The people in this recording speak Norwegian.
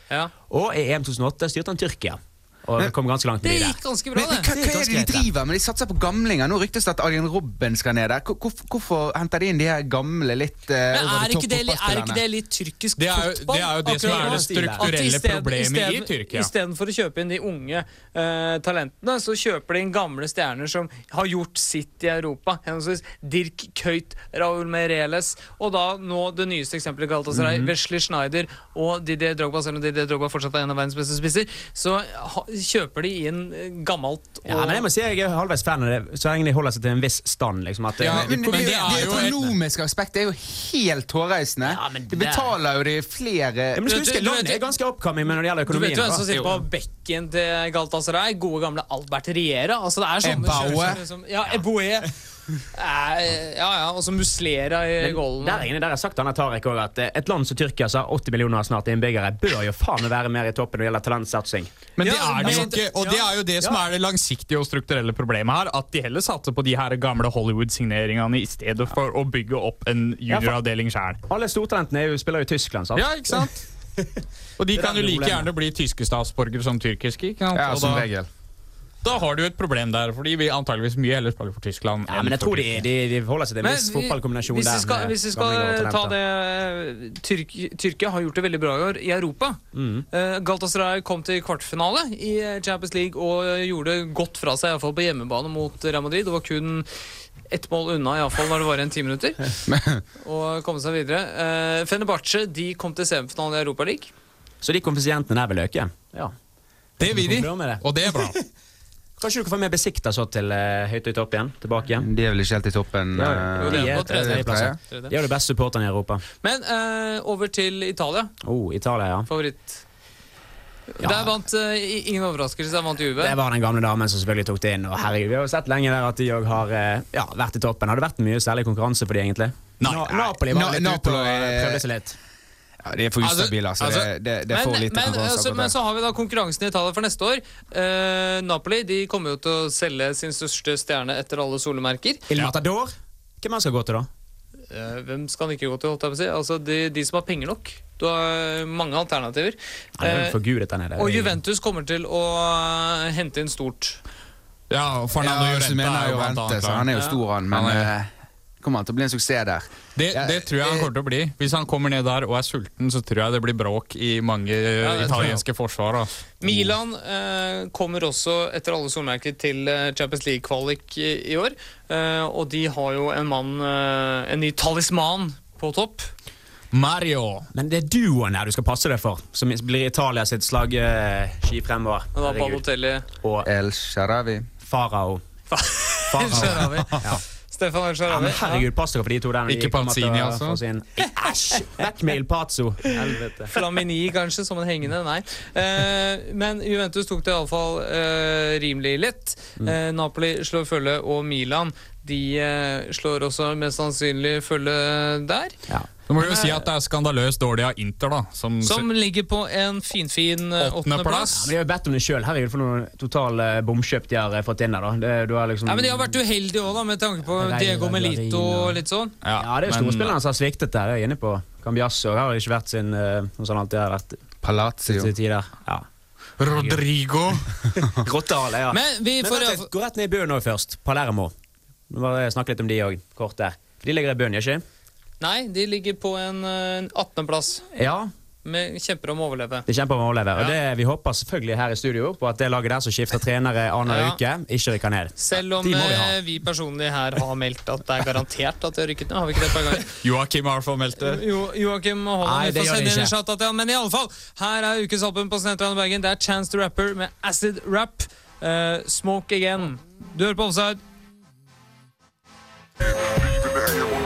ja. Og i EM 2008 styrte han Tyrkia. Og kom ganske langt med Det de gikk der. ganske bra, Men, men hva, det. hva er det de driver med? De satser på gamlinger. Nå ryktes det at Adrian Robben skal ned der. Hvor- Hvorfor, hvorfor henter de inn de her gamle, litt eh, Men over er the ikke det, top-fotballspillerne? er ikke det litt tyrkisk Det er jo- fotball? det er jo det som akkurat er nå? det strukturelle At i stedet- problemet i stedet- Tyrkia. Istedenfor å kjøpe inn de unge eh, talentene, så kjøper de inn gamle stjerner som har gjort sitt i Europa. Henholdsvis Dirk Køyt, Raúl Meireles og da nå det nyeste eksempelet Galatasaray, Mhm. Wesley Schneider og Didier Drogba, selv om Didier Drogba fortsatt er en av verdens beste spisser, så ha, kjøper de inn eh, gammelt og Ja, men jeg må si jeg er halvveis fan av det, så lenge de holder seg til en viss stand. liksom at Ja, men, men det, det det, er jo et- økonomiske aspektet er jo helt hårreisende. Ja, men de det- betaler jo de flere Ja, men du skal Du- huske, du- du vet- Landet er ganske oppkomming men når det gjelder Du vet økonomien. altså. jo hvem som da. sitter på bekken til Galatasaray? Gode gamle Albert Riera. Altså, det er sånne Eboe. kjørere som- liksom- Ja, Eboe. Eh, Ja, ja. Og så Muslera i golden. Der inne, der har sagt Anna Tarek også at eh, et land som Tyrkia, som har 80 millioner snart innbyggere, bør jo faen meg være mer i toppen når det gjelder talentsatsing. Men det Ja, er det jo men- ikke, og det er jo det som Ja. er det langsiktige og strukturelle problemet her. At de heller satser på de her gamle Hollywood-signeringene i stedet for å bygge opp en junioravdeling sjøl. Alle stortalentene er jo, spiller jo i Tyskland, sant? Ja, ikke sant? Og de Det er kan jo det like problemet. gjerne bli tyske statsborgere som tyrkiske. ikke sant? Ja, Og som da- regel. Da har du jo et problem der, for de vil antageligvis mye heller spille for Tyskland. Ja, enn men jeg for tror de, Tyrkia. de, de forholder seg til en Men viss vi- fotballkombinasjon hvis vi der skal, med hvis vi gamlinger skal og ta talenter. det eh, Tyrk, Tyrkia har gjort det veldig bra i år i Europa. Mm. Eh, Galatasaray kom til kvartfinale eh, eh, i Champions League og gjorde godt fra seg, iallfall på hjemmebane mot Real Madrid. Det var kun Ett mål unna, iallfall når det var igjen ti minutter, og komme seg videre. Eh, Fenerbahçe de kom til semifinalen i Europaligaen. Så de konfisientene der vil øke? Ja. Det vil de, og det er bra. Kanskje du kan få med Besikta så til eh, høyt høyt opp igjen? Tilbake igjen? De er vel ikke helt i toppen? Ja, eh, Mm, jo, de er på tredje- tredjeplass. tredje. De er de beste supporterne i Europa. Men eh, over til Italia. Oh, Italia, ja. Favoritt. Der vant eh, i- ingen overraskelse, der vant Juve. Det var den gamle damen som selvfølgelig tok det inn. Og herregud, Vi har jo sett lenge der at de òg har eh, ja, vært i toppen. Har det vært mye særlig konkurranse for de egentlig? Na Napoli var Na- litt ute Napoli og eh, er- prøvde seg litt. Ja, de er for ustabile, altså. Altså, det, det, det er for men, lite men, konkurranse. altså, akkurat men der. så har vi da konkurransen i Italia for neste år. Eh, Napoli de kommer jo til å selge sin største stjerne etter alle solemerker. Il Matador? Hvem han skal gå til, da? Eh, hvem skal han ikke gå til, holdt jeg på å si? Altså, de, de som har penger nok. Du har mange alternativer. Han er Eh, vel forgudet der nede. og Juventus kommer til å eh, hente inn stort. Ja, Fernando Ja, Llorente så mener er jeg jo blant Llorente, annet så klar. han er jo Ja. stor, han. Men Han er- eh, kommer han til å bli en suksess der? Det, det tror jeg han kommer til å bli. Hvis han kommer ned der og er sulten, så tror jeg det blir bråk i mange eh, det tror jeg. italienske forsvar. da. Milan eh, kommer også etter alle solmerker til eh, Champions League-kvalik i, i år. Eh, og de har jo en mann, eh, en ny talisman, på topp. Mario. Men det er duoen her du skal passe deg for, som blir Italia sitt slagski fremover. Men da på Herregud. hotellet Og eh, El Sharawi. Farao. Sharawi. Ja. Stefan El Ja, Sharawi. men herregud, pass dere for de to der. når de Ikke kommer til å Panzini, altså? få sin- Æsj! Vekk med Il Pazzo. Helvete. Flamini, kanskje, som en hengende. Nei. Eh, men Juventus tok det iallfall eh, rimelig lett. Mm. Eh, Napoli slår følge, og Milan de eh, slår også mest sannsynlig følge der. Så må vi jo si at det er skandaløst dårlig av Inter, da. Som, Som ligger på en finfin eh, åttendeplass. Ja, men de har jo bedt om det sjøl. Herregud, for noen total eh, bomkjøp de har eh, fått inn der. da. Det, du har liksom... Nei, men De har vært uheldige òg, med tanke på Reina, Diego Melito Guarino. og litt sånn. ja, det er jo men- storspillerne som har sviktet der. Det er jeg inne på. Cambiasso har jo ikke vært sin eh, Noe sånn alltid har vært Palazzo. siste tider. Ja. Rodrigo. Grottehale, ja. Men vi Men får vent litt, gå rett ned i bunnen nå først. Palermo. Vi må bare snakke litt om de òg, kort der. For de ligger i bunnen, gjør ikke Nei, de ligger på en eh, 18.-plass. Ja. med- Kjemper om å overleve. De kjemper om å overleve. Og det, vi håper selvfølgelig her i studio på at det laget der som skifter trenere annenhver Ja. uke, ikke rykker ned. Selv om De må vi ha. eh, vi personlig her har meldt at det er garantert at de har rykket ned. Har vi ikke det et par ganger? Joakim Arfo meldte. Jo, Joakim Nei, Holland det vi får gjør sende det inn en ikke. shout til han. Men i alle fall, her er ukens album på Sentralen Bergen. Det er Chance to Rapper med Acid Rap. eh, smoke Again. Du hører på Offside.